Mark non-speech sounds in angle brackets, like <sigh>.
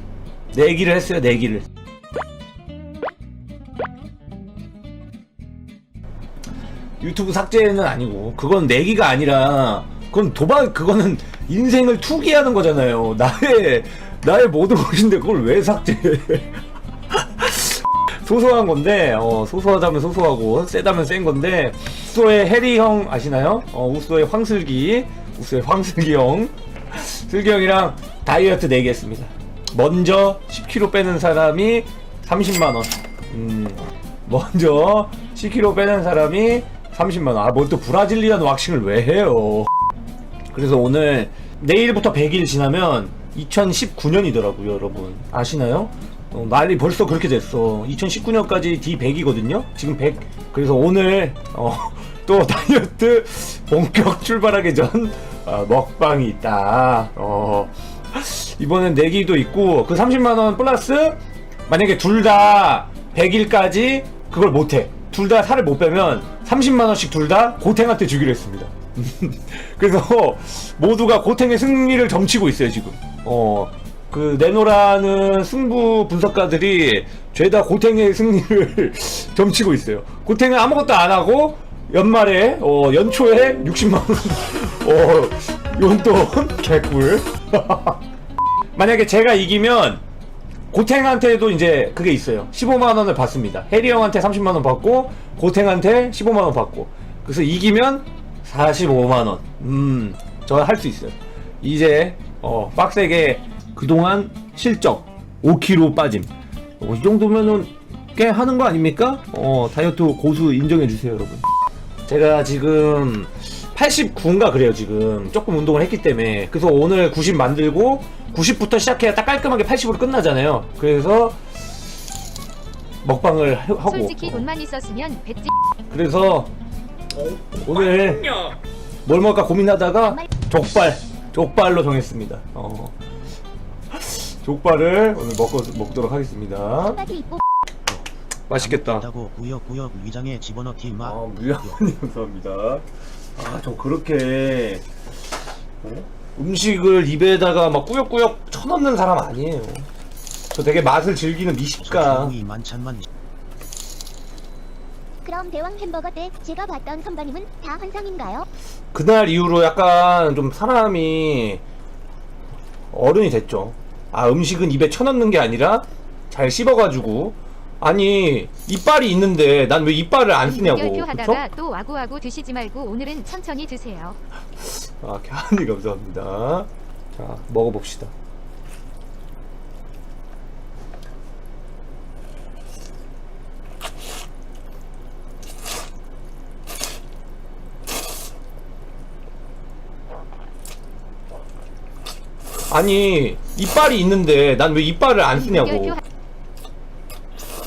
내기를 했어요. 내기를. 유튜브 삭제는 아니고 그건 내기가 아니라 그건 도박 그거는 인생을 투기하는 거잖아요. 나의 나의 모든 것인데 그걸 왜 삭제해? <laughs> 소소한 건데 어, 소소하다면 소소하고 세다면 센 건데 우소의 해리 형 아시나요? 어, 우소의 황슬기 우소의 황슬기 형 슬기 형이랑 다이어트 내기 했습니다. 먼저 10kg 빼는 사람이 30만 원. 음, 먼저 10kg 빼는 사람이 30만 원. 아, 뭐또 브라질리안 왁싱을 왜 해요? 그래서 오늘 내일부터 100일 지나면 2019년이더라고요, 여러분. 아시나요? 어, 말이 벌써 그렇게 됐어. 2019년까지 D100이거든요. 지금 100. 그래서 오늘 어, <laughs> 또 다이어트 본격 출발하기 전 어, 먹방이 있다. 어, 이번엔 내기도 있고 그 30만 원 플러스 만약에 둘 다 100일까지 그걸 못해. 둘 다 살을 못 빼면 30만 원씩 둘 다 고탱한테 주기로 했습니다. <laughs> 그래서 모두가 고탱의 승리를 점치고 있어요 지금. 어. 그 내노라는 승부 분석가들이 죄다 고탱의 승리를 <laughs> 점치고 있어요. 고탱은 아무것도 안 하고 연말에 어, 연초에 60만 원 <laughs> 어, 용돈 개꿀. <laughs> 만약에 제가 이기면 고탱한테도 이제 그게 있어요. 15만 원을 받습니다. 해리 형한테 30만 원 받고 고탱한테 15만 원 받고. 그래서 이기면 45만 원. 음, 저 할 수 있어요. 이제 어, 빡세게 그동안 실적 5kg 빠짐. 어, 이 정도면은 꽤 하는 거 아닙니까? 어, 다이어트 고수 인정해 주세요, 여러분. 제가 지금 89인가 그래요, 지금. 조금 운동을 했기 때문에. 그래서 오늘 90 만들고 90부터 시작해야 딱 깔끔하게 80으로 끝나잖아요. 그래서 먹방을 하- 하고 솔직히 어, 돈만 있었으면 배지 그래서 오늘 뭘 먹을까 고민하다가 족발 족발로 정했습니다. 어. 족발을 오늘 먹고 먹도록 하겠습니다. 맛있겠다. 다고 구역구역 위장에 집어넣기 마. 아 무양님 감사합니다. 아저 그렇게 어? 음식을 입에다가 막 꾸역꾸역 쳐넣는 사람 아니에요. 저 되게 맛을 즐기는 미식가. 소고기 만찬만 그럼 대왕 햄버거 때 제가 봤던 선배님은 다 환상인가요? 그날 이후로 약간 좀 사람이 어른이 됐죠. 아, 음식은 입에 쳐넣는 게 아니라 잘 씹어가지고. 아니, 이빨이 있는데 난 왜 이빨을 안 쓰냐고. 그쵸? 결표하다가 또 와구와구 드시지 말고 오늘은 천천히 드세요. 아, <laughs> 캬니 감사합니다. 자, 먹어봅시다. 아니, 이빨이 있는데 난 왜 이빨을 안 쓰냐고.